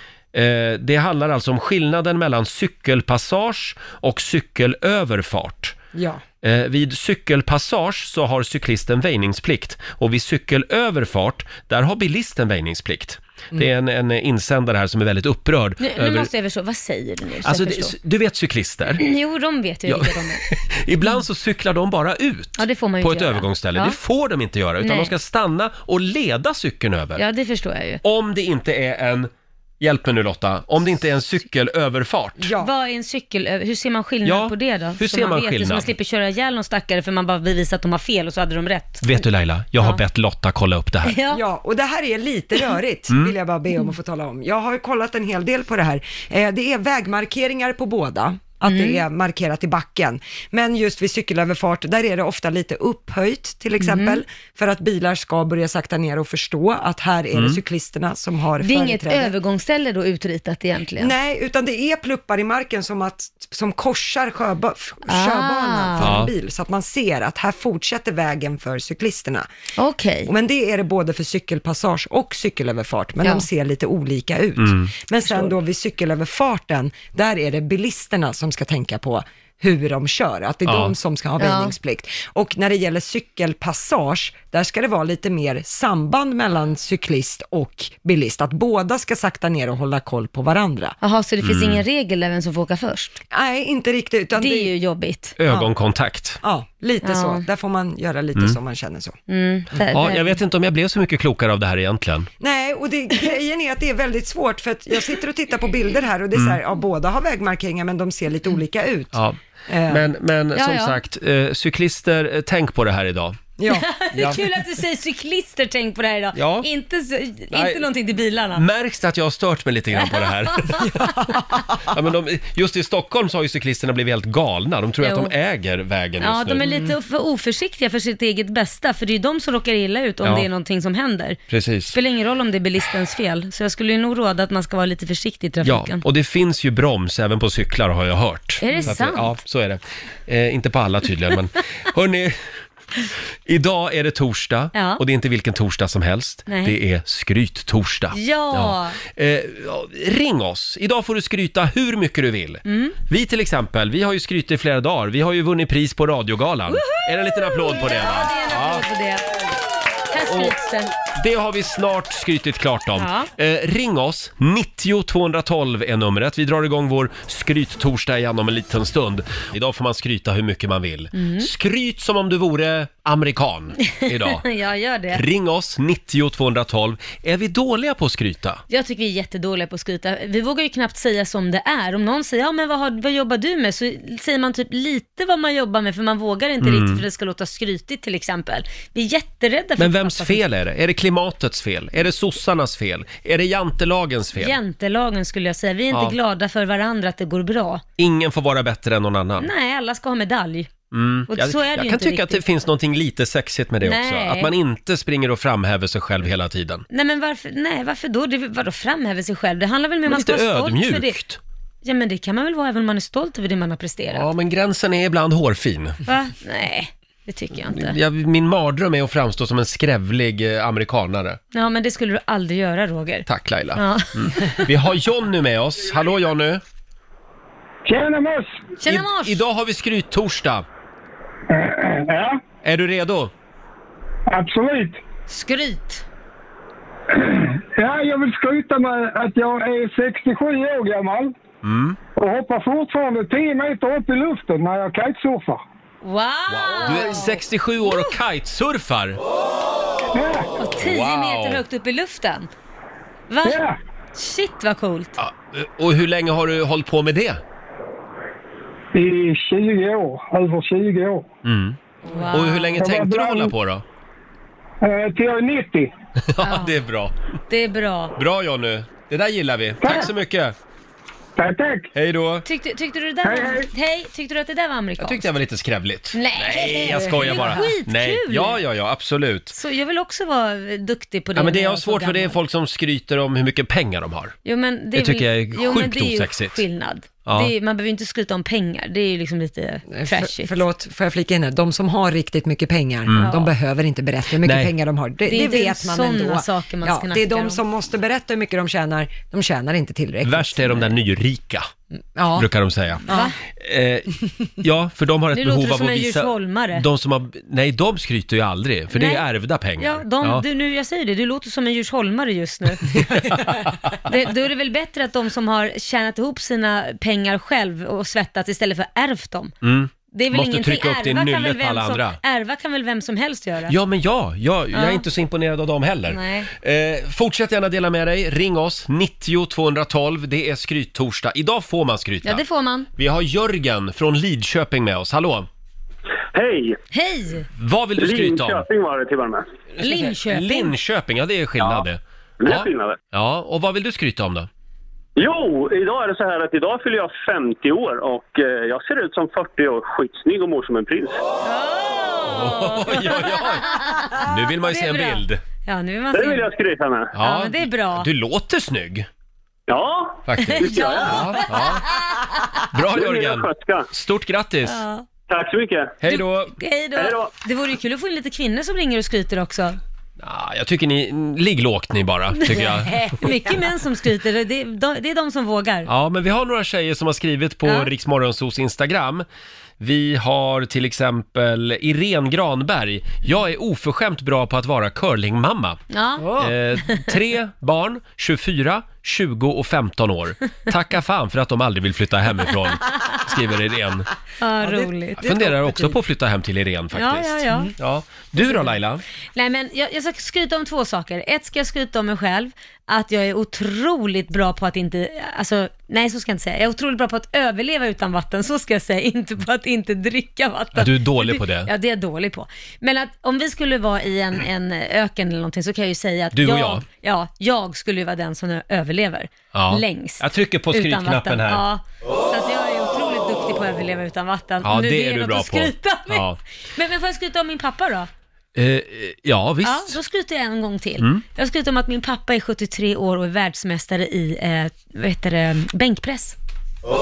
Eh, det handlar alltså om skillnaden mellan cykelpassage och cykelöverfart. Ja. Eh, vid cykelpassage så har cyklisten väjningsplikt och vid cykelöverfart, där har bilisten väjningsplikt. Det är en, en insändare här som är väldigt upprörd. Nu, nu måste Mm. jag förstå, vad säger du nu? så Alltså, jag det, förstår? du vet cyklister? Jo, de vet ju Ja. vilka de är. Ibland så cyklar de bara ut Ja, det får man ju på inte ett göra. övergångsställe. Ja. Det får de inte göra, utan Nej. de ska stanna och leda cykeln över. Ja, det förstår jag ju. Om det inte är en, hjälp mig nu Lotta, om det inte är en cykelöverfart. Vad är en cykel? Hur ser man skillnad Ja, på det då? hur Så ser man vet det, skillnad? Så man slipper köra ihjäl någon stackare för man bara bevisar att de har fel och så hade de rätt. Vet du Laila, jag har Ja. bett Lotta kolla upp det här. Ja. Ja, och det här är lite rörigt, Mm. vill jag bara be om att få tala om. Jag har ju kollat en hel del på det här. Eh, det är vägmarkeringar på båda. Att det Mm. är markerat i backen. Men just vid cykelöverfart, där är det ofta lite upphöjt till exempel. Mm. För att bilar ska börja sakta ner och förstå att här är Mm. det cyklisterna som har Det är inget företräde. övergångsställe då utritat egentligen? Nej, utan det är pluppar i marken som, att, som korsar sjöba, f- Ah. sjöbanan för Ja. en bil, så att man ser att här fortsätter vägen för cyklisterna. Okej. Men det är det både för cykelpassage och cykelöverfart, men Ja. de ser lite olika ut. Mm. Men sen då vid cykelöverfarten, där är det bilisterna som ska tänka på hur de kör, att det är Ja. de som ska ha Ja. väjningsplikt. Och när det gäller cykelpassage, där ska det vara lite mer samband mellan cyklist och bilist, att båda ska sakta ner och hålla koll på varandra. Jaha, så det finns Mm. ingen regel där vem som får åka först? Nej, inte riktigt. Utan det, det- är ju jobbigt. Ögonkontakt. Ja, lite Ja. så. Där får man göra lite Mm. som man känner så. Mm, där, Ja, där. jag vet inte om jag blev så mycket klokare av det här egentligen. Nej, och det, grejen är att det är väldigt svårt för att jag sitter och tittar på bilder här och det är så här, ja, båda har vägmarkeringar men de ser lite olika ut. Mm. Ja. Eh, Men, men Ja, som ja. sagt, eh, cyklister, eh, tänk på det här idag. ja. Det är kul att du säger cyklister, tänk på det här idag. Ja. Inte, så, Nej. Mm. inte någonting till bilarna. Märks det att jag har stört mig lite grann på det här? ja, men de, just i Stockholm så har ju cyklisterna blivit helt galna. De tror Jo. att de äger vägen ja, just nu. de är lite för oförsiktiga för sitt eget bästa, för det är ju de som råkar illa ut om Ja. det är någonting som händer. Precis. spelar ingen roll om det är bilistens fel, så jag skulle ju nog råda att man ska vara lite försiktig i Ja, trafiken. och det finns ju broms även på cyklar har jag hört. Är det Så att sant? ja, så är det. Eh, inte på alla tydligen, men hörni. Idag är det torsdag Ja. och det är inte vilken torsdag som helst. Nej. Det är skryttorsdag. Ja. Ja. Eh, ja, ring oss. Idag får du skryta hur mycket du vill. Mm. Vi till exempel, vi har ju skrytit i flera dagar. Vi har ju vunnit pris på radiogalan. Är det en liten applåd på det? Ja, Va? det är en applåd på det. Här slits det. Det har vi snart skrytit klart om. Ja. Eh, ring oss, 90 212 är numret. Vi drar igång vår skryttorsdag igen om en liten stund. Idag får man skryta hur mycket man vill. Mm. Skryt som om du vore amerikan idag. jag gör det. Ring oss, 90 212. Är vi dåliga på att skryta? Jag tycker vi är jättedåliga på att skryta. Vi vågar ju knappt säga som det är. Om någon säger, ja men vad, har, vad jobbar du med? Så säger man typ lite vad man jobbar med, för man vågar inte Mm. riktigt för det ska låta skrytigt till exempel. Vi är jätterädda för Men vems fel är det? Är det klimatets fel? Är det sossarnas fel? Är det jantelagens fel? Jantelagen skulle jag säga. Vi är inte Ja. glada för varandra att det går bra. Ingen får vara bättre än någon annan. Nej, alla ska ha medalj. Mm. Och jag så är det ju jag kan inte tycka att det riktigt. finns någonting lite sexigt med det Nej. också. Att man inte springer och framhäver sig själv hela tiden. Nej men varför, nej, varför då? Det, vadå framhäver sig själv? Det handlar väl mer om Men att man lite ska vara stolt för det. ödmjukt. Ja men det kan man väl vara även om man är stolt över det man har presterat? Ja, men gränsen är ibland hårfin. Va? Nej, det tycker jag inte. Jag, min mardröm är att framstå som en skrävlig eh, amerikanare. Ja men det skulle du aldrig göra Roger. Tack Laila. Ja. Mm. Vi har Jonny med oss. Hallå Jonny! Tjena mors! Tjena mors! Idag har vi skryttorsdag. Ja. Är du redo? Absolut. Skryt! Ja, jag vill skryta med att jag är 67 år gammal Mm. och hoppar fortfarande 10 meter upp i luften när jag kitesurfar. Wow! Du är 67 år och kitesurfar. Och 10 Wow. meter högt upp i luften. Va? Shit vad coolt. eh, Och hur länge har du hållit på med det? I 20 år, över 20 år. Mm. Och hur länge Jag var tänkte du bland- hålla på då? Eh, till jag är 90. Ja, det är bra. Det är bra. Bra Jonny, det där gillar vi. Tack så mycket. Tack, tack. Hej då. Tyckte, tyckte du det där var, hej. tyckte du att det där var amerikanskt? Jag tyckte jag var lite skrävligt. Nej. Nej, jag skojar bara. Det är skitkul. Nej, ja, ja, ja, absolut. Så jag vill också vara duktig på det. Ja, men när det jag jag har var svårt för det är gammal. folk som skryter om hur mycket pengar de har. Jo, men det, Det är väl- tycker jag är jo, men sjukt det är ju osexigt. skillnad. Ja. Det är, man behöver ju inte skryta om pengar, det är ju liksom lite trashigt. För, förlåt, får jag flika in här? De som har riktigt mycket pengar, Mm. de behöver inte berätta hur mycket Nej. pengar de har. Det, Det är det, inte vet man sådana ändå. saker man ja, snackar det är de om. som måste berätta hur mycket de tjänar. De tjänar inte tillräckligt. Värst är de där nyrika, Ja. brukar de säga. Va? Eh, ja, för de har ett Nu låter behov du av som att en visa... djursholmare. De som har... Nej, de skryter ju aldrig, för det Nej. är ärvda pengar. Ja, de, Du, nu, jag säger det, du låter som en djursholmare just nu. det, då är det väl bättre att de som har tjänat ihop sina pengar själv och svettat istället för ärvt dem. Mm. Det är väl Måste ingenting. trycka upp det i Ärva kan nyllet väl på alla vem andra. Som, ärva kan väl vem som helst göra? Ja, men ja, jag, jag är Ja. inte så imponerad av dem heller. Nej. Eh, fortsätt gärna dela med dig. Ring oss, 90 212. Det är skryttorsdag. Idag får man skryta. Ja, det får man. Vi har Jörgen från Lidköping med oss. Hallå! Hej! Hej! Vad vill du skryta om? Linköping var det till och med. Linköping. Linköping, ja det är skillnad det. Det är Ja. skillnaden. Ja, och vad vill du skryta om då? Jo, idag är det så här att idag fyller jag 50 år och eh, jag ser ut som 40 år, skitsnygg och mår som en prins. Nu vill man ju Det se är en bra. bild. Ja, nu vill man Det se. vill jag skryta med. Ja, men det är bra. Du låter snygg. Ja, Faktiskt. Ja. Bra Nu är jag Jörgen! Stort grattis! Ja. Tack så mycket! Hej då! Hej då. Det vore ju kul att få in lite kvinnor som ringer och skryter också. Ah, jag tycker ni, ligg lågt ni bara, tycker jag. Mycket män som skryter, det är, de, det är de som vågar. Ja, men vi har några tjejer som har skrivit på Ja. ja. Riksmorgonsos Instagram. Vi har till exempel Irene Granberg. Jag är oförskämt bra på att vara curlingmamma. Ja. Eh, tre barn, 24, 20 och 15 år. Tacka fan för att de aldrig vill flytta hemifrån, skriver Irene. Ja, roligt. Jag funderar också på att flytta hem till Irene faktiskt. Ja, ja, ja. Mm. ja. Du då Laila? Nej men jag, jag ska skryta om två saker. Ett ska jag skryta om mig själv, att jag är otroligt bra på att inte, alltså nej så ska jag inte säga. Jag är otroligt bra på att överleva utan vatten, så ska jag säga, inte på att inte dricka Ja, vatten. du är dålig på det. Ja det är jag dålig på. Men att om vi skulle vara i en, en öken eller någonting så kan jag ju säga att Du och jag. jag, ja, jag skulle ju vara den som överlever Ja. längst. Jag trycker på utan skrytknappen vatten. här. Ja, så att jag är otroligt duktig på att överleva utan vatten. Ja, Nu, det är du något bra att på. skryta med. Ja. Men, men får jag skryta om min pappa då? Eh, eh, ja, visst. Ja, då skryter jag en gång till. Mm. Jag skryter om att min pappa är 73 år och är världsmästare i, eh, vad heter det, bänkpress.